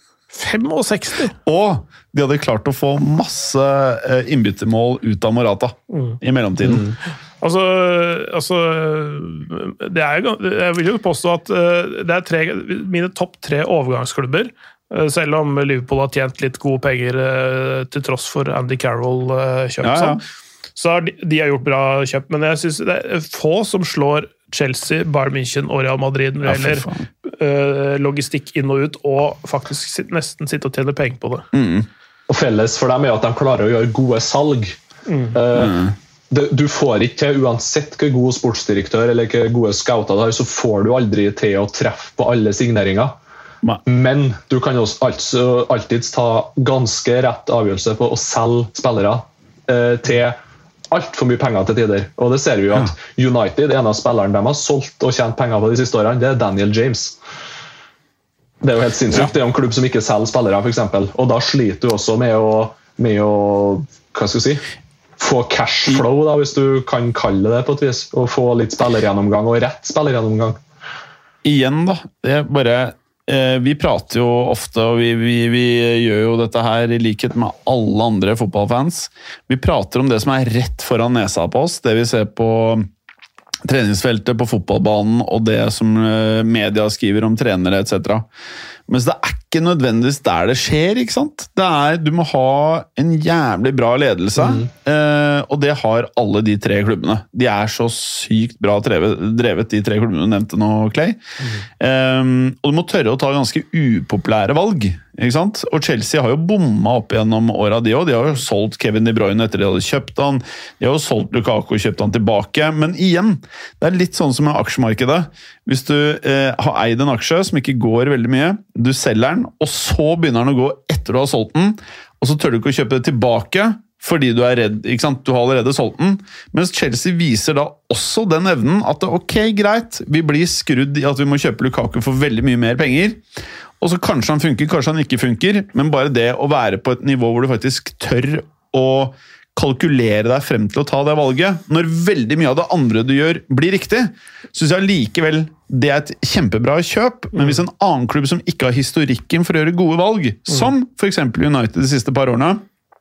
65! Og de hadde klart å få masse eh, innbyttermål ut av Morata mm. i mellomtiden. Mm. Altså, altså det er, Jeg vil jo påstå at eh, det er tre, mine topp tre overgangsklubber. Eh, selv om Liverpool har tjent litt gode penger til tross for Andy Carroll-kjøp. Ja, ja. Så har de, de, har gjort bra kjøp, men jeg synes det er få som slår Chelsea, Bayern München og Real Madrid når det gjelder logistikk inn og ut, og faktisk nesten sitte og tjene penger på det. Mm. Og Felles for dem er at de klarer å gjøre gode salg. Mm. Uh, det, du får ikke til, uansett hvor god sportsdirektør eller hvor gode scouter du har, så får du aldri til å treffe på alle signeringer. Men du kan også altså alltids ta ganske rett avgjørelse på å selge spillere eh, til altfor mye penger til tider. Og det ser vi jo at United, en av spillerne de har solgt og tjent penger på de siste årene, det er Daniel James. Det er jo helt sinnssykt. Det er en klubb som ikke selger spillere, f.eks. Og da sliter du også med å, med å hva skal jeg si, få cash flow, da, hvis du kan kalle det på et vis. Og få litt spillergjennomgang, og rett spillergjennomgang. Igjen, da. Det er bare Eh, vi prater jo ofte, og vi, vi, vi, gjør jo dette her i likhet med alle andre fotballfans. Vi prater om det som er rett foran nesa på oss, det vi ser på treningsfeltet, på fotballbanen og det som eh, media skriver om trenere etc. Mens det er ikke nødvendigvis der det skjer. ikke sant? Det er, Du må ha en jævlig bra ledelse, mm. eh, og det har alle de tre klubbene. De er så sykt bra drevet, drevet de tre klubbene du nevnte nå, Clay. Mm. Eh, og du må tørre å ta ganske upopulære valg. ikke sant? Og Chelsea har jo bomma opp gjennom åra, de òg. De har jo solgt Kevin De Bruyne etter de hadde kjøpt han. De har jo solgt Lukaku og kjøpt han tilbake. Men igjen, det er litt sånn som med aksjemarkedet. Hvis du eh, har eid en aksje som ikke går veldig mye, du selger den, og så begynner den å gå etter du har solgt den, og så tør du ikke å kjøpe det tilbake fordi du er redd, ikke sant? du har allerede solgt den. Mens Chelsea viser da også den evnen at ok, greit, vi blir skrudd i at vi må kjøpe Lukaku for veldig mye mer penger. Og så kanskje han funker, kanskje han ikke funker, men bare det å være på et nivå hvor du faktisk tør å kalkulere deg frem til å ta det valget, når veldig mye av det andre du gjør, blir riktig, syns jeg likevel det er et kjempebra kjøp. Men hvis en annen klubb som ikke har historikken for å gjøre gode valg, som f.eks. United de siste par årene,